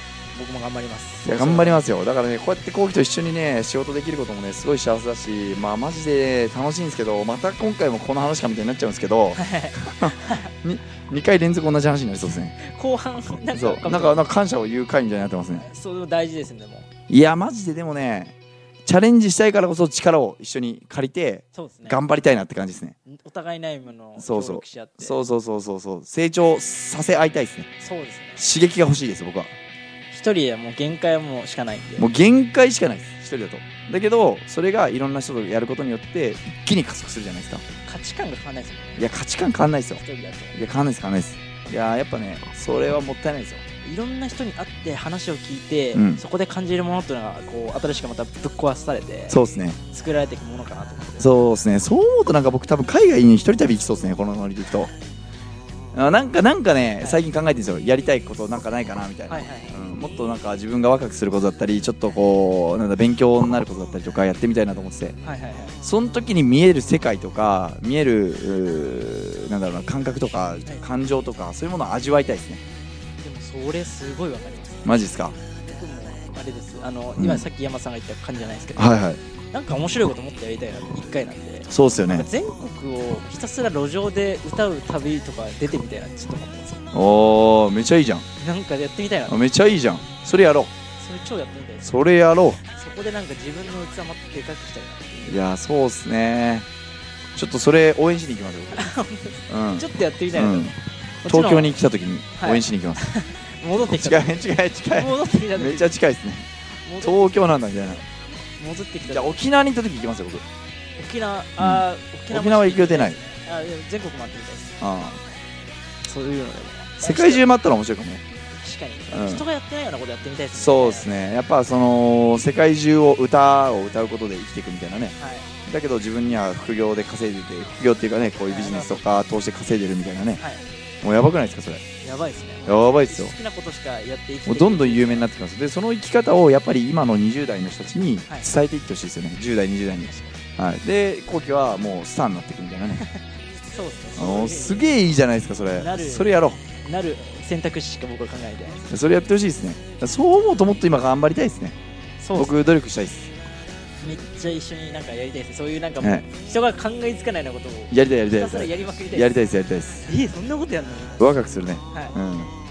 僕も頑張りますいや頑張りまますよだからねこうやってコウキと一緒にね仕事できることもねすごい幸せだしまあマジで楽しいんですけどまた今回もこの話かみたいになっちゃうんですけど2回連続同じ話になりそうですね後半なんかそうなんかなんか感謝を言う回みたいになってますねそう大事ですねでもいやマジででもねチャレンジしたいからこそ力を一緒に借りてそうですね頑張りたいなって感じですねお互いないものをそう協そう力し合ってそううそうそうそうそう成長させ合いたいですねそうですね刺激が欲しいです僕は一人はもう限界はもうしかないんでもう限界しかないです一人だとだけどそれがいろんな人とやることによって一気に加速するじゃないですか価値観が変わらないですもんねいや価値観変わんないですよ一人だといや変わんないです変わんないですいややっぱねそれはもったいないですよいろんな人に会って話を聞いて、うんそこで感じるものっていうのがこう新しくまたぶっ壊されてそうですね作られていくものかなと思ってそうですねそう思うとなんか僕多分海外に一人旅行きそうですねこのノリで行くとあなんかなんかね最近考えてるんですよやりたいことなんかないかなみたいな、はいはいはいうんもっとなんか自分が若くすることだったりちょっとこうなんだ勉強になることだったりとかやってみたいなと思っててはいはいはいその時に見える世界とか見えるうーなんだろうな感覚とか感情とかそういうものを味わいたいですねでもそれすごいわかりますマジですか僕もあれですあの、うん今さっき山さんが言った感じじゃないですけど、はいはいなんか面白いこともっとやりたいなって一回なんでそうですよなんかね全国をひたすら路上で歌う旅とか出てみたいなってちょっと思ってますおーめちゃいいじゃんなんかやってみたいなそれめちゃいいじゃんそれやろう超やってみたいですそれやろそこでなんか自分の器もっとでかくしたいなってういやそうっすねちょっとそれ応援しに行き ますよ僕うんちょっとやってみたいなと、うんもちろん東京に来た時にはい応援しに行きます、戻ってき 近たい近い近い戻ってきた時めっちゃ近いですね戻東京なんだみたいな戻ってきたじゃあ沖縄に行った時行きますよ僕沖縄あー沖縄も沖縄行く予定ないあいや全国回ってみたいですあそういうのでもあ世界中回ったら面白いかもね確かに、うん人がやってないようなことやってみたいですねそうですねやっぱその世界中を歌を歌うことで生きていくみたいなねはいだけど自分には副業で稼いでて副業っていうかねこういうビジネスとか投資で稼いでるみたいなねはいもうやばくないですかそれやばいですねやばいっすよ好きなことしかやっていきもうどんどんう有名になってきますでその生き方をやっぱり今の20代の人たちにはい伝えていってほしいですよね、10代20代に、はい、で後期はもうスターになっていくみたいなね そうですねおーすげえいいじゃないですかそれなるそれやろなる選択肢しか僕は考えてないですうそれやってほしいですねそう思うともっと今頑張りたいですねそうです僕努力したいですめっちゃ一緒になんかやりたいですそういうなんかはい人が考えつかないようなことをやりたいやりひたいやたりすたらいやりまくりたいやでりすたいですやりたいですえーそんなことやんの若くするねはいうん